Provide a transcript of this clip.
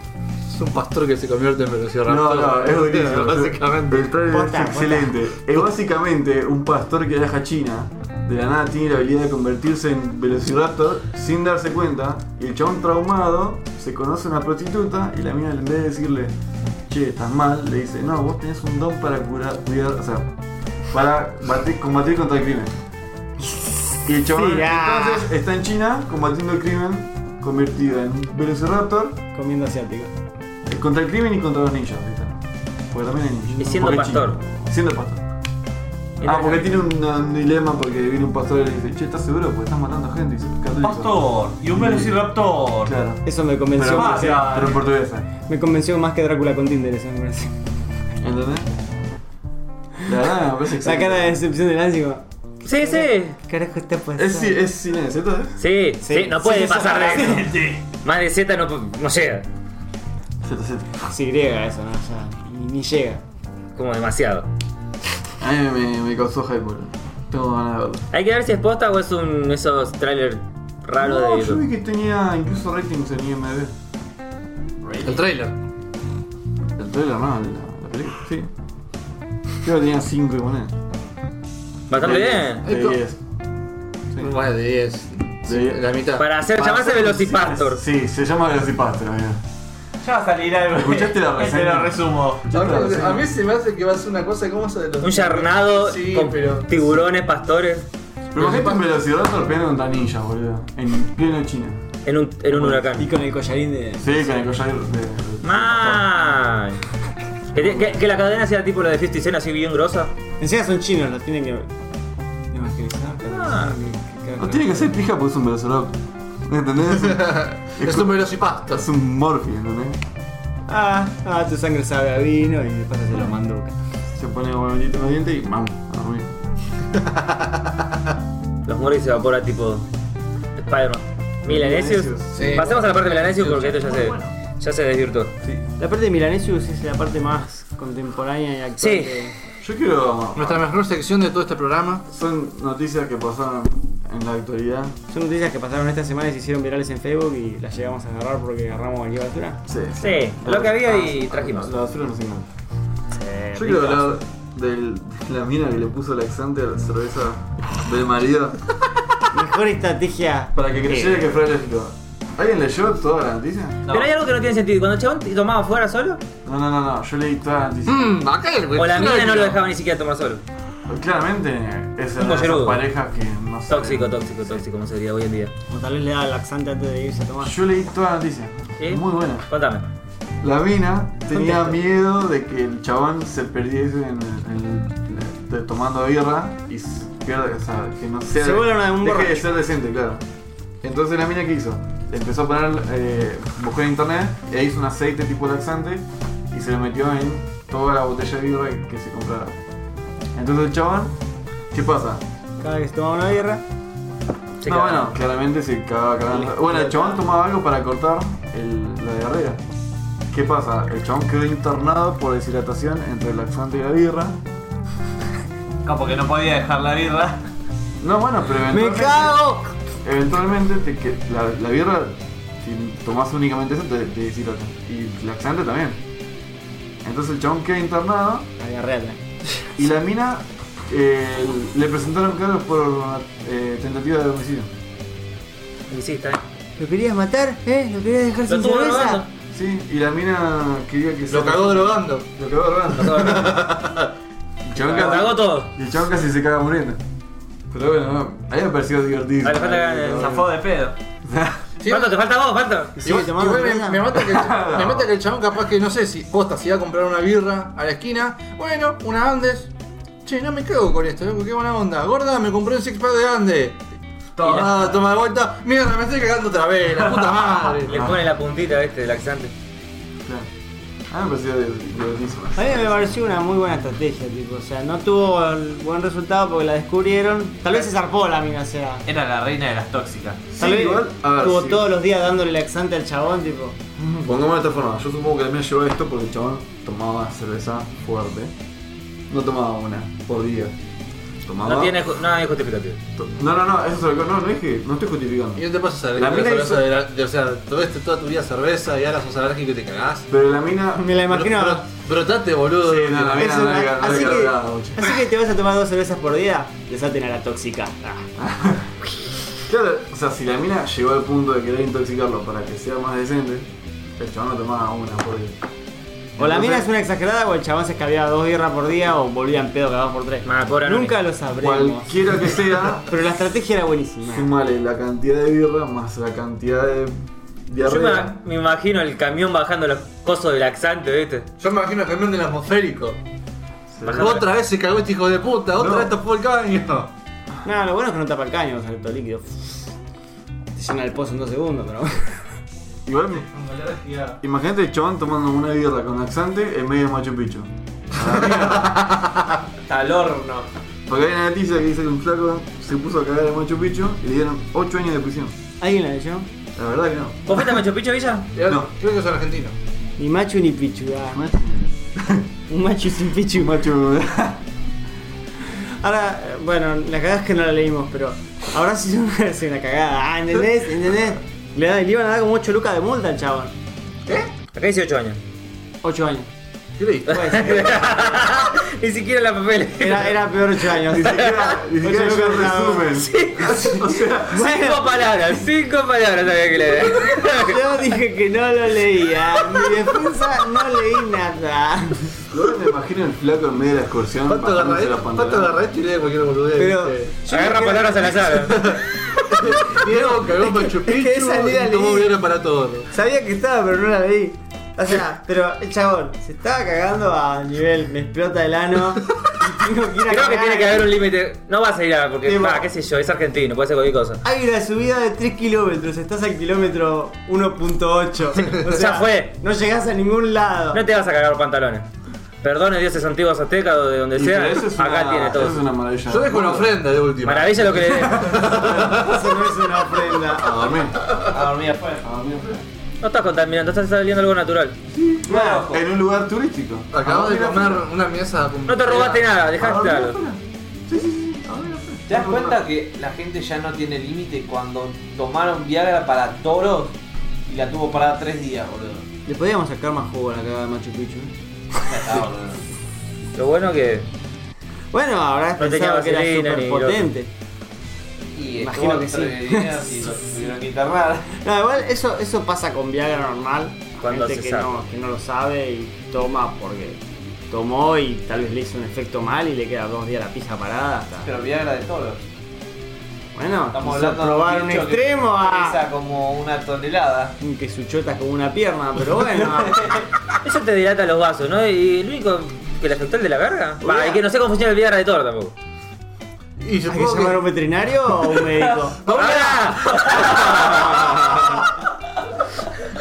Es un pastor que se convierte en velociraptor. No, no, es buenísimo. Básicamente. El trailer Posta, es excelente. Es básicamente un pastor que viaja a China. De la nada tiene la habilidad de convertirse en velociraptor sin darse cuenta. Y el chabón traumado se conoce a una prostituta y la mina en vez de decirle, che, estás mal, le dice, no, vos tenés un don para curar, cuidar, o sea, para batir- combatir contra el crimen. Y el chabón Mirá. entonces está en China combatiendo el crimen, convertido en un velociraptor Comiendo asiático. Eh, contra el crimen y contra los ninjas, ¿viste? Porque también hay ninjas. Y siendo Porque es pastor. chino. Siendo pastor. Ah, Entra- porque tiene un, un dilema porque viene un pastor y le dice, che, ¿estás seguro? Porque estás matando gente. Y dice, católico. y un velociraptor. Claro. Eso me Pero, convenció más. basta. pero en ¿eh? portuguesa. Me convenció más que Drácula con Tinder, eso me parece. ¿Entendés? La verdad me parece La cara de decepción de Nancy como, Sí, sí. ¿Qué carajo está pasando? Es, ci- es cine, ¿cierto? ¿Eh? Sí, sí, Sí, no sí, puede sí, pasar de sí, eso. Más de Z no, pu- no llega. Cierto, cierto. Sí, griega eso, ¿no? O sea, ni, ni llega. Como demasiado. A mí me, me causó hype, boludo. Tengo ganas de verlo. Hay que ver si es posta o es un esos trailers raros no, de yo vi YouTube. que tenía incluso ratings en IMDb. El trailer. El trailer, no, la, la película, sí. Creo que tenía 5 y poner. Ah, Bastante bien. De Esto- 10. Sí. Más de 10. Sí, La mitad. Para hacer llamarse Velocipastor. Ah, Sí, se llama Velocipastor, amigo. Ya va a salir algo. ¿Escuchaste la Este reseña? lo resumo. A mí se me hace que va a ser una cosa como esa de los. Un charnado Sí, con pero. tiburones, pastores, Pero imagínate un velociraptor peleando contra ninjas, boludo. En pleno China. en un, en un Y huracán. con el collarín de. Sí, con el collar de. de- ¡Mal! Que, te- que- que la cadena sea tipo la de 50 Cent, así bien grosa. Encima son chinos, los tienen que evangelizar. pero Ah. tienen que- que- No tiene que ser pija porque es un velociraptor. ¿Entendés? Es un velocipasto. Es un morfi, ¿entendés? Ah, ah, tu sangre sabe a vino y después se lo manduca. Se pone bonito en los dientes y vamos, a dormir. Los muere y se evapora tipo Spider-Man. Milanesius. Sí. Pasemos a la parte de Milanesius porque esto ya se, ya se desvirtuó. La parte de Milanesius es la parte más contemporánea y actual. Sí. de- Yo quiero. Nuestra mejor sección de todo este programa. Son noticias que pasaron en la actualidad. Son noticias que pasaron esta semana y se hicieron virales en Facebook y las llegamos a agarrar porque agarramos cualquier basura. Sí. Sí, lo que había y trajimos. Eh, La basura nos encanta. Yo quiero hablar del- de la mina que le puso laxante a la cerveza del marido Mejor estrategia para que Sí. creyera que fuera alérgico. ¿Alguien leyó toda la noticia? Pero hay algo que no tiene sentido. Cuando el chabón tomaba fuera solo, No, no, no, no. Yo leí toda la noticia. Mmm, acá Pues el o la mina no lo dejaba ni siquiera tomar solo. Pues Claramente es Un una de esas pollerudo. parejas que no saben. Tóxico, tóxico, tóxico, como sería hoy en día. o tal vez le da laxante antes de irse a tomar. Yo leí toda la noticia. ¿Sí? Muy buena. Contame. La mina tenía Contento. miedo de que el chabón se perdiese en el- en el- de- tomando birra y s- pierda, o sea, que no sea. Se vuelva un deje de borracho. ser decente, claro. Entonces la mina que hizo, empezó a poner, eh, buscó en internet e hizo un aceite tipo laxante y se lo metió en toda la botella de birra que, que se comprara. Entonces el chabón, ¿qué pasa? Cada vez que se tomaba una birra, Se no, cagaba. Ah, bueno, claramente se cagaba cagando. Bueno, el chabón tomaba algo para cortar el- la diarrea. ¿Qué pasa? El chabón quedó internado por deshidratación entre el laxante y la birra. No, porque no podía dejar la birra. No, bueno, pero eventualmente, eventualmente te que- la, la birra, si tomás únicamente eso, te, te deshidrata. Y el laxante también. Entonces el chabón queda internado la diarrea. te- y la mina eh, le presentaron cargos por eh, tentativa de homicidio. Y sí, está bien. ¿Lo querías matar? ¿Eh? ¿Lo querías dejar Lo sin estuvo cerveza? drogando. Sí, y la mina quería que se... Lo cagó drogando. Lo cagó Lo drogando. cagó drogando. El chabón Lo casi- cagó todo. Y el chabón casi se caga muriendo. Pero bueno, no, a mí me pareció divertido. A ver, falta que hagan el Zafó de pedo. Sí, Falta, te falta vos, falta. Sí, Igual, tomaba igual cerveza. me, me mata que el, me mata que el chabón capaz que no sé si posta si va a comprar una birra a la esquina. Bueno, una Andes. Che, no me cago con esto, loco, qué buena onda. Gorda, me compré un six pack de Andes. Toma, toma de vuelta. Mierda, me estoy cagando otra vez, la puta madre. Le pone la puntita, este, de laxante. Claro. A mí me pareció divertidísimo. A mí me pareció una muy buena estrategia, tipo, o sea, no tuvo el buen resultado porque la descubrieron. Tal vez se zarpó la mina, o sea. Era la reina de las tóxicas. Tal vez igual, a ver, estuvo sí. todos los días dándole laxante al chabón, tipo. Pongamos de esta forma, yo supongo que la mina llevó esto porque el chabón tomaba cerveza fuerte. No tomaba una por día. Tomaba. No tiene, ju- no hay justificativo. to- No, no, no, eso es algo- No, no dije, no estoy justificando. ¿Y no te pasa La la mina cerveza hizo- de la- de- O sea, tomaste toda tu vida cerveza y ahora sos alérgico y te cagás. Pero la mina. Me la imagino. Bro- brotate, boludo. Sí, no, la mina Eso, no le a- no le así, cargaba mucho. que, así que te vas a tomar dos cervezas por día, desaten a la tóxica. Ah. Claro, o sea, si la mina llegó al punto de querer intoxicarlo para que sea más decente, el chabón no tomaba una por día. O la mina es Entonces, una exagerada o el chabón se escabeaba dos birras por día o volvía en pedo cada dos por tres. Ma, pobre Nunca lo sabremos. Cualquiera que sea, Pero la estrategia era buenísima. sumale la cantidad de birra más la cantidad de Yo diarrea. me, me imagino el camión bajando los cosos de laxante, ¿viste? Yo me imagino el camión del atmosférico. Bajando la- Otra vez se cagó este hijo de puta, otra No. vez tapó el caño. No, lo bueno es que no tapa el caño, o sea, todo líquido. Te llena el pozo en dos segundos, pero. Igual, me- imagínate el chabón tomando una birra con laxante en medio de Machu Picchu. Hasta el horno. Porque hay una noticia que dice que un flaco se puso a cagar en Machu Picchu y le dieron 8 años de prisión. ¿Alguien la leyó? La verdad que no. ¿Vos fuiste a Machu Picchu, Villa? No. Creo que son argentinos. Ni macho ni pichu. ah. Un macho sin pichu. Machu Ahora, eh, bueno, la cagada es que no la leímos, pero ahora sí es una cagada. Ah, ¿entendés? ¿Entendés? Le, da- le iban a dar como 8 lucas de multa al chabón. Acá 18 años. 8 años. ¿Qué leíste? Puede ser. Ni siquiera la papel. Era, era peor 8 años. Ni siquiera, ni siquiera Ocho yo lucas de multa. resumen. O sea, Cinco Bueno, palabras, cinco palabras sabía que le era. yo dije que no lo leía. En Mi defensa no leí nada. luego me imagino el flaco en medio de la excursión Pato bajándose los agarra- Pato agarra pantalones. esto y lee cualquier boludez. Pero ¿viste? Agarra palabras al azar. Diego cagó Machu Picchu esa ni la y tomó leí. viola para todo. sabía que estaba, pero no la leí. O sea, pero el chabón se estaba cagando a nivel me explota el ano. y tengo que ir a Creo que cagar. tiene que haber un límite. No vas a ir a. Porque, Sí, va, va. qué sé yo, es argentino, puede ser cualquier cosa. Hay una subida de 3 kilómetros, estás al kilómetro 1.8. O Ya sea, fue. No llegás a ningún lado. No te vas a cagar los pantalones. Perdone dioses antiguos aztecas o de donde Y sea. pero eso es Acá una- tiene todo. Eso es una maravilla. Yo dejo una ofrenda de última. Maravilla lo que le dé. Eso no es una A ofrenda. dormir. A dormir afuera, a dormir afuera. No estás contaminando, estás saliendo algo natural. Bueno, En un lugar turístico. Acabamos de A dormir comer afuera. una mesa con. No te robaste nada, A dejaste dormir algo. afuera. Sí, sí, sí. a dormir afuera. ¿Te das cuenta que la gente ya no tiene límite cuando tomaron Viagra para toros y la tuvo parada tres días, boludo? Le podíamos sacar más jugo a la cagada de Machu Picchu. ¿eh? Ya está, boludo. Lo bueno que. Bueno, habrás No tenía pensado que era vaselina súper ni potente. Y Imagino estuvo que sí. tres días y lo tuvieron que internar. No, igual eso, eso pasa con Viagra normal. a Cuando gente se que saca. no, que no lo sabe y toma porque tomó y tal vez le hizo un efecto mal y le queda dos días la pija parada. Hasta... Pero Viagra de toros. Bueno, quiso Estamos hablando de probar un bicho que extremo ah. a Pesa como una tonelada. un que su chota es como una pierna, pero bueno. Eso te dilata los vasos, ¿no? Y el único que le afectó el de la verga. Va, Hola. y que no sé cómo funciona el Viagra de Thor tampoco. Y ¿Hay que supongo llamar a un que. veterinario o un médico? ¡Hola!